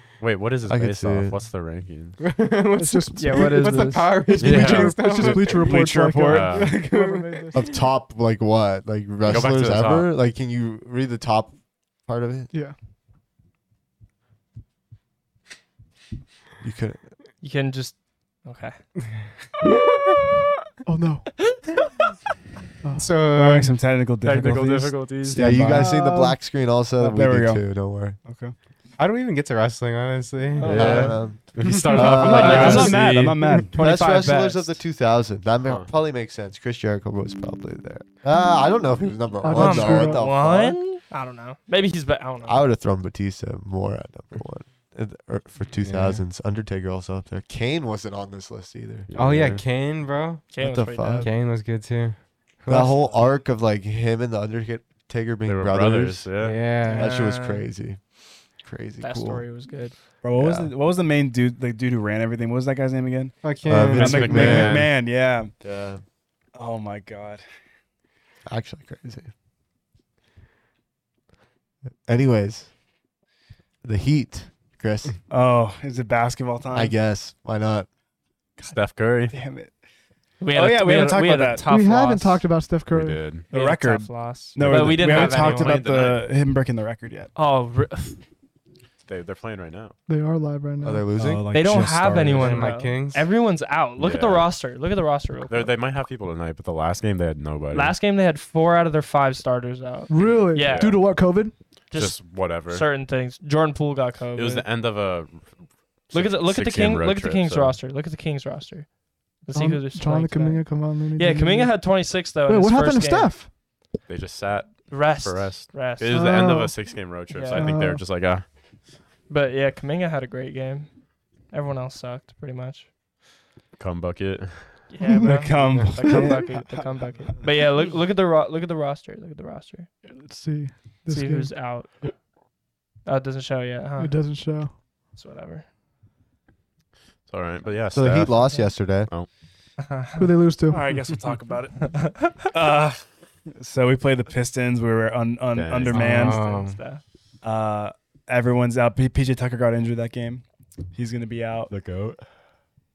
Wait, what is his I could base see off? it. What's the ranking? what's It's just Yeah, what is what's the this? power? Rangers Yeah. Legion It's stuff? just Bleacher Report. Bleacher like, Report. uh, Uh, whoever made this. Of top, like what? Like back to wrestlers the top. ever? Like, can you read the top part of it? Yeah. You could. You can just. Okay. Oh no. so We're uh, having some technical difficulties. Technical difficulties. Yeah, you guys see the Um, black screen also. uh, we there we do go. too. Don't worry. I don't even get to wrestling, honestly. Yeah. Um, He started Uh, off I'm not, with like, I'm UFC. not mad. I'm not mad. best 25 wrestlers best. of the 2000s. That ma- Huh. probably makes sense. Chris Jericho was probably there. Uh, I don't know if he was number I don't one. though. know. What the fuck? one? I don't know. Maybe he's. Be- I don't know. I would have thrown Batista more at number one. And- or For 2000s, Undertaker also up there. Kane wasn't on this list either. Oh yeah, Kane, bro. Kane what was the pretty fuck? dope. Kane was good too. Who That else? whole arc of like him and the Undertaker They being were brothers. brothers. Yeah. yeah. That shit was Yeah. crazy, crazy That cool. story was good. Bro, what was Yeah. the, what was the main dude? The dude who ran everything. What was that guy's name again? Fucking. Uh, Vince Uh, Mc- McMahon. McMahon, Yeah. Yeah, Oh my god. actually crazy. Anyways, the Heat, Chris. Oh, is it basketball time? I guess why not? Steph Curry. Damn it. We Oh, yeah, we haven't talked had about a that. tough we haven't loss. talked about Steph We Curry. did. We The had a record. tough loss. No, but we didn't have haven't talked anyone. about the him breaking the record yet. Oh, re- They, they're playing right now. They are live right now. Are they losing? Oh, like, they don't just have started. anyone. My bro. Kings. Everyone's out. Look at the Yeah. roster. Look at the roster. Real They're, quick. they might have people tonight, but the last game they had nobody. Last game they had four out of their five starters out. really? Yeah. Due to what? COVID? Just, just whatever. certain things. Jordan Poole got COVID. It was the end of a. look at the look at the six-game King road look at the trip, Kings so- roster. Look at the Kings roster. Let's see John- who they're John starting today. Kaminga, Um, come on. Looney Yeah, Tunes. Kaminga had 26 though. in Wait, his what happened to first game. Steph? They just sat Rest. for rest. Rest. It was the end of Oh. a six-game road trip, so I Yeah. think they were Oh. just like, ah, But yeah, Kaminga had a great game. Everyone else sucked pretty much. come bucket. Yeah, bro. The cum. The cum bucket, the cum bucket. But yeah, look look at the ro- look at the roster. Look at the roster. Let's see. This See game. who's out. Oh, it doesn't show yet, huh? It doesn't show. It's whatever. It's all right, but yeah. So the Heat Steph. lost Yeah. yesterday. Who they lose to? All right, I guess we'll talk about it. Uh, so we played the Pistons. We were un, un, Dang. undermanned. Um, Uh, everyone's out. P- PJ Tucker got injured that game. He's gonna be out. the goat.